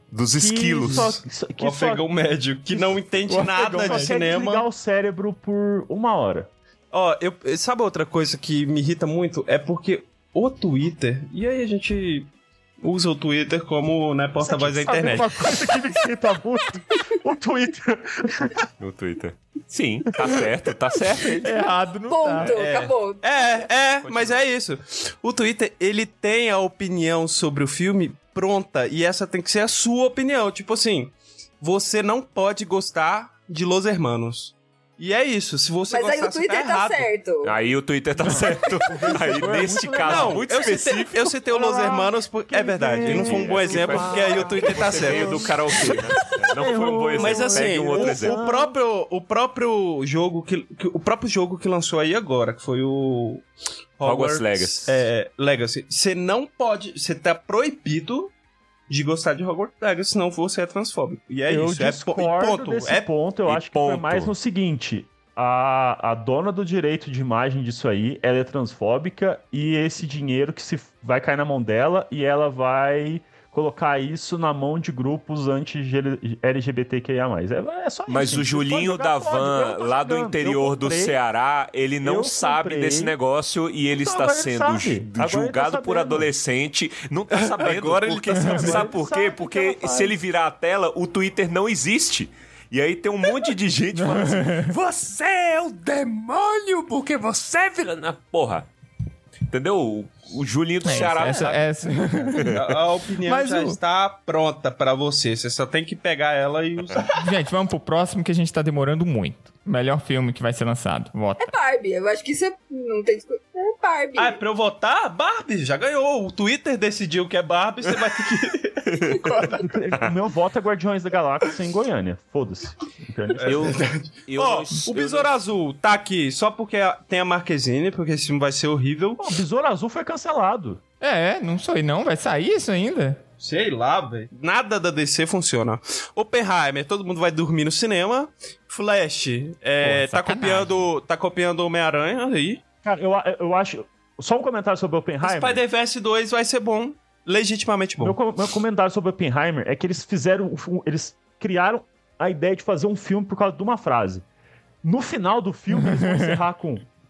Dos que esquilos. só- só- O que só afegão médio, que não entende Só nada quer de cinema. desligar o cérebro por uma hora. Ó, eu, eh, sabe outra coisa que me irrita muito? É porque o Twitter, e aí a gente usa o Twitter como né, porta-voz da Sabe internet. Uma coisa que me irrita muito, o Twitter. No Twitter. Sim, tá certo, tá é certo. Errado não tá. Ponto, é. acabou. É, é, mas é isso. O Twitter, ele tem a opinião sobre o filme pronta, e essa tem que ser a sua opinião. Tipo assim, você não pode gostar de Los Hermanos. E é isso, se você Mas aí gostar, o Twitter você tá, tá errado. certo. Aí o Twitter tá certo. Aí, neste caso, Não, muito eu específico. citei, eu citei o Los Hermanos, por... é verdade, ele não foi um bom exemplo, porque aí o Twitter tá Você certo. veio do karaokê, né? Não foi um bom exemplo. Mas assim, Pegue um o, outro o exemplo. próprio, o próprio jogo que, que- o próprio jogo que lançou aí agora, que foi o Hogwarts Legacy. É, Legacy. Você não pode, você tá proibido de gostar de Hogwarts Legacy, senão você é transfóbico. E é eu isso, é po- e discordo ponto, desse é ponto. Eu e acho que foi ponto. mais no seguinte. A, a dona do direito de imagem disso aí, ela é transfóbica e esse dinheiro que se vai cair na mão dela e ela vai colocar isso na mão de grupos anti-LGBTQIA+. É, é só isso, Mas gente. o Vocês Julinho podem da jogar, pode, Van, eu não tô lá do julgando. Eu interior do comprei. Ceará, ele não Eu sabe comprei. desse negócio e ele Então, está agora ele sendo sabe. ju- Agora ele tá julgado por sabendo. adolescente. Não tá sabendo. Agora ele porque, tá sabe, sabendo. por Ele quê? sabe o Porque que ela se faz. ele virar a tela, o Twitter não existe. E aí tem um monte de gente falando assim: Você é o demônio porque você é vira. Na porra. Entendeu? O- O Julinho do É, Ceará. essa, sabe. essa, A, a opinião Mas já o- está pronta pra você, você só tem que pegar ela e usar. Gente, vamos pro próximo que a gente tá demorando muito. Melhor filme que vai ser lançado. Vota. Barbie, eu acho que isso é- não tem discussão. É Barbie. ah, é pra eu votar? Barbie, já ganhou. O Twitter decidiu que é Barbie, você vai ter que O meu voto é Guardiões da Galáxia em Goiânia. Foda-se. Entendeu? Eu, eu Ó, não- eu o não- Besouro Azul tá aqui só porque a- tem a Marquezine, porque esse filme vai ser horrível. Pô, o Besouro Azul foi cancelado. É, não sei não. Vai sair isso ainda? Sei lá, velho. Nada da DC funciona. Oppenheimer, todo mundo vai dormir no cinema. Flash, é, Pô, tá sacanagem. copiando tá copiando Homem-Aranha aí. Cara, eu, eu acho. Só um comentário sobre Oppenheimer. Spider-Verse 2 vai ser bom. Legitimamente bom. Meu, co- meu comentário sobre Oppenheimer é que eles fizeram. um fi- Eles criaram a ideia de fazer um filme por causa de uma frase. No final do filme, eles vão encerrar com